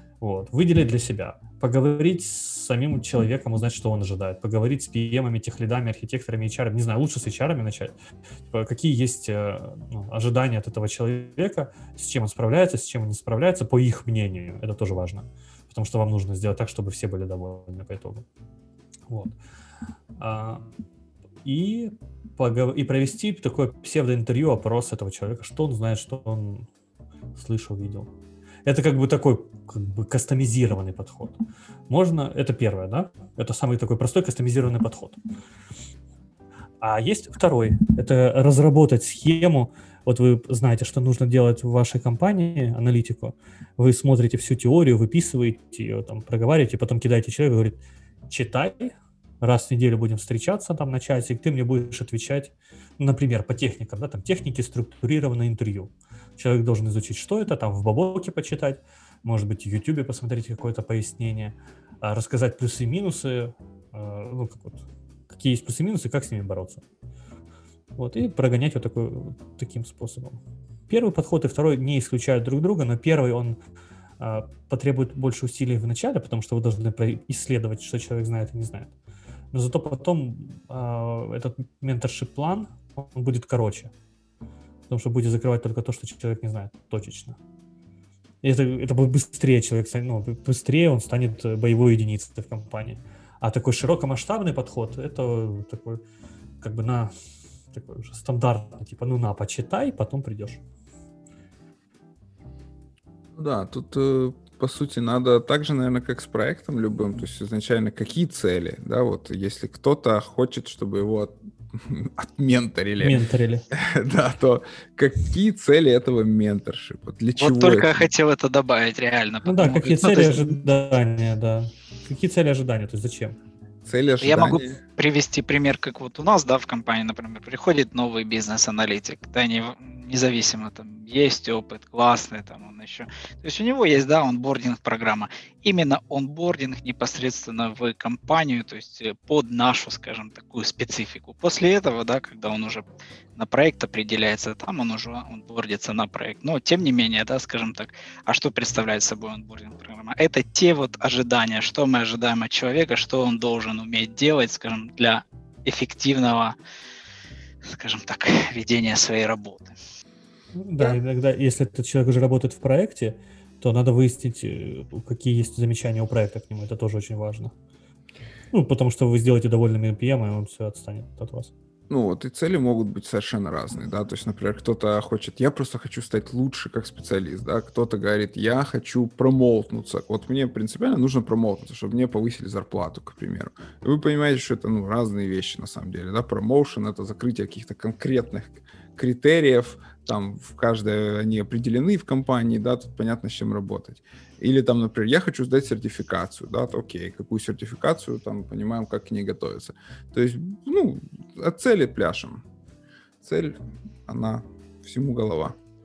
Вот. Выделить для себя. Поговорить с самим человеком, узнать, что он ожидает. Поговорить с PM, техлидами, архитекторами, HR. Не знаю, лучше с HR начать. Типа, какие есть э, ну, ожидания от этого человека, с чем он справляется, с чем он не справляется, по их мнению. Это тоже важно. Потому что вам нужно сделать так, чтобы все были довольны по итогу. Вот. А, и, погов... и провести такое псевдоинтервью, опрос этого человека, что он знает, что он слышал, видел. Это как бы такой как бы кастомизированный подход. Можно, это первое, да? Это самый такой простой кастомизированный подход. А есть второй, это разработать схему. Вот вы знаете, что нужно делать в вашей компании, аналитику. Вы смотрите всю теорию, выписываете ее, там, проговариваете, потом кидаете человеку, говорит, читай, раз в неделю будем встречаться там на часик, ты мне будешь отвечать, например, по техникам, да, там техники структурированное интервью Человек должен изучить, что это, там в Бабоке почитать, может быть, в Ютубе посмотреть какое-то пояснение, а, рассказать плюсы и минусы, а, ну, как вот, какие есть плюсы и минусы, как с ними бороться. Вот, и прогонять вот такой, таким способом. Первый подход и второй не исключают друг друга, но первый, он а, потребует больше усилий в начале, потому что вы должны исследовать, что человек знает и не знает. Но зато потом а, этот менторшип-план, он будет короче, потому что будете закрывать только то, что человек не знает точечно. Это, это будет быстрее человек, ну, быстрее он станет боевой единицей в компании. А такой широкомасштабный подход, это такой, как бы на такой уже стандартный, типа, ну на, почитай, потом придешь. Да, тут э, по сути надо так же, наверное, как с проектом любым, то есть изначально какие цели, да, вот если кто-то хочет, чтобы его отменторили, Менторили. да, то какие цели этого менторшипа, для чего? Вот только это? хотел это добавить реально. Ну да, какие ну, цели есть ожидания, да. Какие цели ожидания, то есть зачем? Цели Я могу ожидания. привести пример, как вот у нас, да, в компании, например, приходит новый бизнес-аналитик, да, не, независимо, там, есть опыт, классный, там, он еще, то есть у него есть, да, онбординг-программа, именно онбординг непосредственно в компанию, то есть э, под нашу, скажем, такую специфику. После этого, да, когда он уже на проект определяется, там он уже онбордится на проект. Но, тем не менее, да, скажем так, а что представляет собой онбординг-программа? Это те вот ожидания, что мы ожидаем от человека, что он должен уметь делать, скажем, для эффективного, скажем так, ведения своей работы. Да, иногда, если этот человек уже работает в проекте, то надо выяснить, э, какие есть замечания у проекта к нему. Это тоже очень важно. Ну, потому что вы сделаете довольным PM, и он все отстанет от вас. Ну вот, и цели могут быть совершенно разные, да, то есть, например, кто-то хочет, я просто хочу стать лучше как специалист, да, кто-то говорит, я хочу промоутнуться, вот мне принципиально нужно промоутнуться, чтобы мне повысили зарплату, к примеру. И вы понимаете, что это, ну, разные вещи на самом деле, да, промоушен — это закрытие каких-то конкретных критериев, там в каждой они определены в компании, да, тут понятно, с чем работать. Или там, например, я хочу сдать сертификацию, да, то окей, какую сертификацию, там, понимаем, как к ней готовиться. То есть, ну, от цели пляшем. Цель, она всему голова.